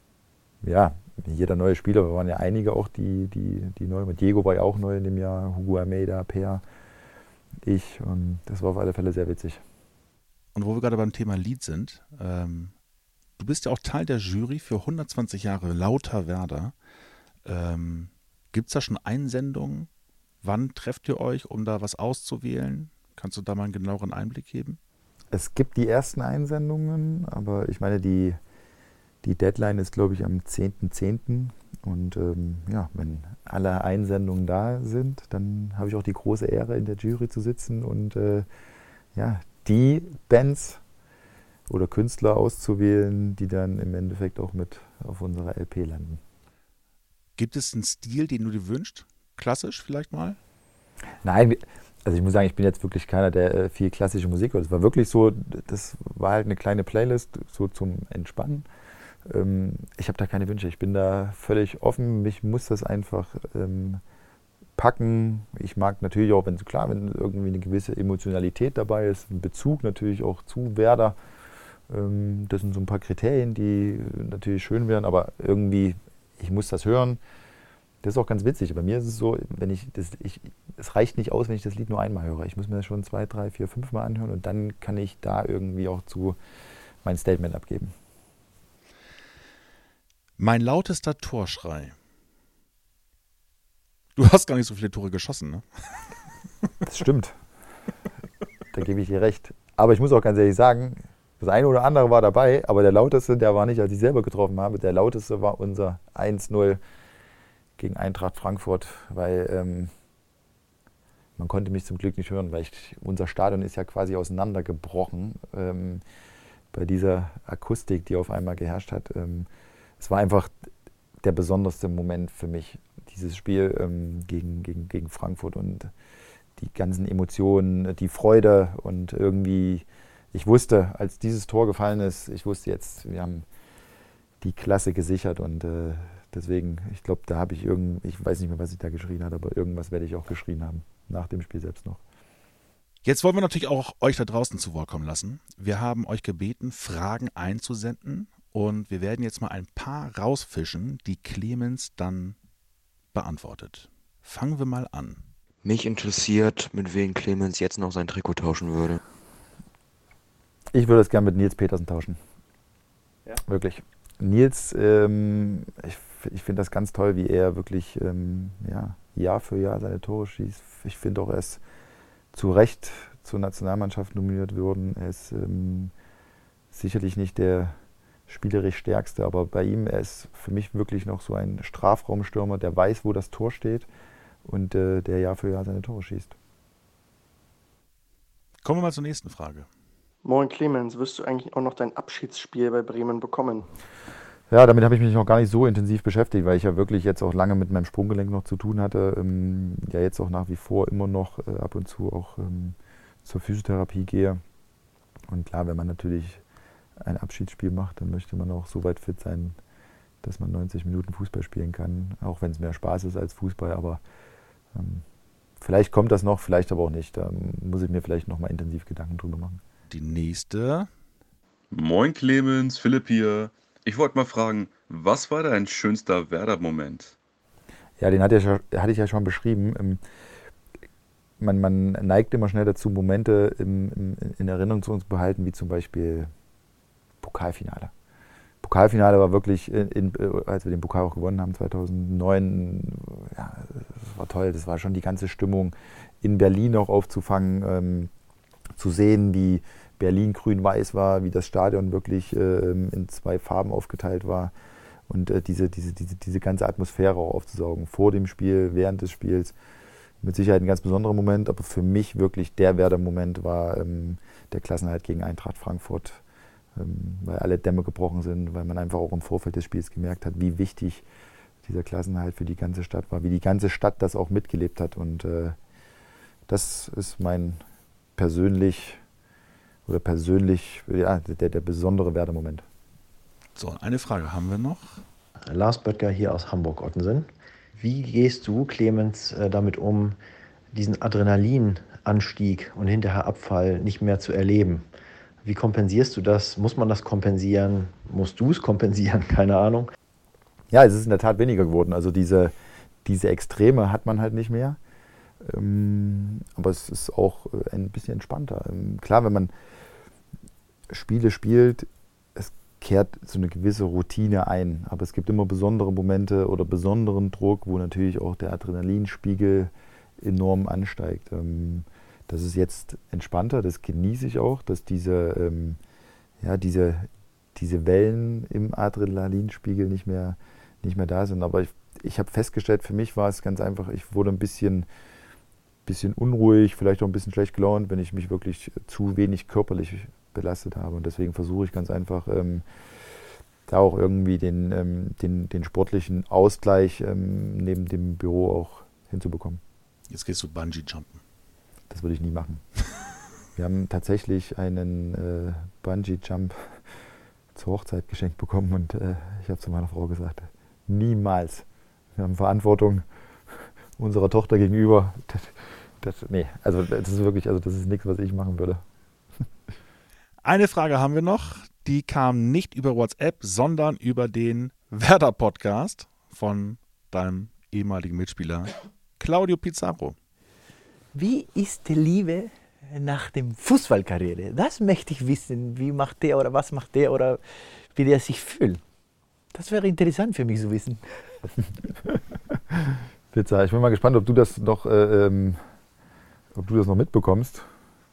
ja, jeder neue Spieler, wir waren ja einige auch, die, die, die neu waren. Diego war ja auch neu in dem Jahr, Hugo Almeida, Peer, ich. Und das war auf alle Fälle sehr witzig. Und wo wir gerade beim Thema Lied sind, ähm, du bist ja auch Teil der Jury für 120 Jahre Lauter Werder. Ähm, Gibt es da schon Einsendungen? Wann trefft ihr euch, um da was auszuwählen? Kannst du da mal einen genaueren Einblick geben? Es gibt die ersten Einsendungen, aber ich meine, die, die Deadline ist, glaube ich, am 10.10. .10. Und ähm, ja, wenn alle Einsendungen da sind, dann habe ich auch die große Ehre, in der Jury zu sitzen und äh, ja, die Bands oder Künstler auszuwählen, die dann im Endeffekt auch mit auf unserer LP landen. Gibt es einen Stil, den du dir wünschst? Klassisch vielleicht mal? Nein, also ich muss sagen, ich bin jetzt wirklich keiner, der äh, viel klassische Musik hört. Es war wirklich so, das war halt eine kleine Playlist so zum Entspannen. Ähm, ich habe da keine Wünsche. Ich bin da völlig offen. Mich muss das einfach ähm, packen. Ich mag natürlich auch, wenn klar, wenn irgendwie eine gewisse Emotionalität dabei ist, ein Bezug natürlich auch zu Werder. Ähm, das sind so ein paar Kriterien, die natürlich schön wären, aber irgendwie, ich muss das hören. Das ist auch ganz witzig. Bei mir ist es so, wenn ich das, ich, es reicht nicht aus, wenn ich das Lied nur einmal höre. Ich muss mir das schon zwei, drei, vier, fünf Mal anhören und dann kann ich da irgendwie auch zu mein Statement abgeben. Mein lautester Torschrei. Du hast gar nicht so viele Tore geschossen, ne? Das stimmt. da gebe ich dir recht. Aber ich muss auch ganz ehrlich sagen, das eine oder andere war dabei, aber der lauteste, der war nicht, als ich selber getroffen habe. Der lauteste war unser 1-0 gegen Eintracht Frankfurt, weil ähm, man konnte mich zum Glück nicht hören, weil ich, unser Stadion ist ja quasi auseinandergebrochen ähm, bei dieser Akustik, die auf einmal geherrscht hat. Ähm, es war einfach der besonderste Moment für mich, dieses Spiel ähm, gegen, gegen, gegen Frankfurt und die ganzen Emotionen, die Freude und irgendwie, ich wusste, als dieses Tor gefallen ist, ich wusste jetzt, wir haben die Klasse gesichert und äh, deswegen, ich glaube, da habe ich irgend, ich weiß nicht mehr, was ich da geschrien habe, aber irgendwas werde ich auch geschrien haben, nach dem Spiel selbst noch. Jetzt wollen wir natürlich auch euch da draußen zu Wort kommen lassen. Wir haben euch gebeten, Fragen einzusenden und wir werden jetzt mal ein paar rausfischen, die Clemens dann beantwortet. Fangen wir mal an. Mich interessiert, mit wem Clemens jetzt noch sein Trikot tauschen würde. Ich würde es gerne mit Nils Petersen tauschen. Ja. Wirklich. Nils, ähm, ich, ich finde das ganz toll, wie er wirklich ähm, ja, Jahr für Jahr seine Tore schießt. Ich finde auch, er ist zu Recht zur Nationalmannschaft nominiert worden. Er ist ähm, sicherlich nicht der spielerisch stärkste, aber bei ihm, er ist für mich wirklich noch so ein Strafraumstürmer, der weiß, wo das Tor steht und äh, der Jahr für Jahr seine Tore schießt. Kommen wir mal zur nächsten Frage. Moin Clemens, wirst du eigentlich auch noch dein Abschiedsspiel bei Bremen bekommen? Ja, damit habe ich mich noch gar nicht so intensiv beschäftigt, weil ich ja wirklich jetzt auch lange mit meinem Sprunggelenk noch zu tun hatte. Ähm, ja, jetzt auch nach wie vor immer noch äh, ab und zu auch ähm, zur Physiotherapie gehe. Und klar, wenn man natürlich ein Abschiedsspiel macht, dann möchte man auch so weit fit sein, dass man 90 Minuten Fußball spielen kann, auch wenn es mehr Spaß ist als Fußball. Aber ähm, vielleicht kommt das noch, vielleicht aber auch nicht. Da muss ich mir vielleicht noch mal intensiv Gedanken drüber machen. Die nächste. Moin Clemens, Philipp hier. Ich wollte mal fragen, was war dein schönster Werder-Moment? Ja, den hatte ich ja, schon beschrieben. Man, man neigt immer schnell dazu, Momente in Erinnerung zu uns behalten, wie zum Beispiel Pokalfinale. Pokalfinale war wirklich, in, in, als wir den Pokal auch gewonnen haben 2009, ja, das war toll. Das war schon die ganze Stimmung in Berlin auch aufzufangen, ähm, zu sehen, wie Berlin grün-weiß war, wie das Stadion wirklich ähm, in zwei Farben aufgeteilt war und äh, diese, diese, diese, diese ganze Atmosphäre auch aufzusaugen, vor dem Spiel, während des Spiels. Mit Sicherheit ein ganz besonderer Moment, aber für mich wirklich der Werder-Moment war ähm, der Klassenhalt gegen Eintracht Frankfurt, ähm, weil alle Dämme gebrochen sind, weil man einfach auch im Vorfeld des Spiels gemerkt hat, wie wichtig dieser Klassenhalt für die ganze Stadt war, wie die ganze Stadt das auch mitgelebt hat. Und äh, das ist mein persönlich oder persönlich ja, der, der besondere Werder-Moment. So, eine Frage haben wir noch. Lars Böttger hier aus Hamburg-Ottensen. Wie gehst du, Clemens, äh, damit um, diesen Adrenalinanstieg und hinterher Abfall nicht mehr zu erleben? Wie kompensierst du das? Muss man das kompensieren? Musst du es kompensieren? Keine Ahnung. Ja, es ist in der Tat weniger geworden. Also diese, diese Extreme hat man halt nicht mehr. Ähm, aber es ist auch äh, ein bisschen entspannter. Ähm, klar, wenn man Spiele spielt, es kehrt so eine gewisse Routine ein. Aber es gibt immer besondere Momente oder besonderen Druck, wo natürlich auch der Adrenalinspiegel enorm ansteigt. Ähm, das ist jetzt entspannter, das genieße ich auch, dass diese, ja, diese, diese Wellen im Adrenalinspiegel nicht mehr, nicht mehr da sind. Aber ich, ich habe festgestellt, für mich war es ganz einfach, ich wurde ein bisschen bisschen unruhig, vielleicht auch ein bisschen schlecht gelaunt, wenn ich mich wirklich zu wenig körperlich belastet habe. Und deswegen versuche ich ganz einfach, ähm, da auch irgendwie den, ähm, den, den sportlichen Ausgleich ähm, neben dem Büro auch hinzubekommen. Jetzt gehst du Bungee-Jumpen. Das würde ich nie machen. Wir haben tatsächlich einen äh, Bungee-Jump zur Hochzeit geschenkt bekommen und äh, ich habe zu meiner Frau gesagt, niemals. Wir haben Verantwortung unserer Tochter gegenüber. Das, das, nee, also das ist wirklich, also das ist nichts, was ich machen würde. Eine Frage haben wir noch, die kam nicht über WhatsApp, sondern über den Werder-Podcast von deinem ehemaligen Mitspieler Claudio Pizarro. Wie ist die Liebe nach dem Fußballkarriere? Das möchte ich wissen. Wie macht der oder was macht der oder wie der sich fühlt. Das wäre interessant für mich zu wissen. Pizza, ich bin mal gespannt, ob du das noch äh, ähm, ob du das noch mitbekommst.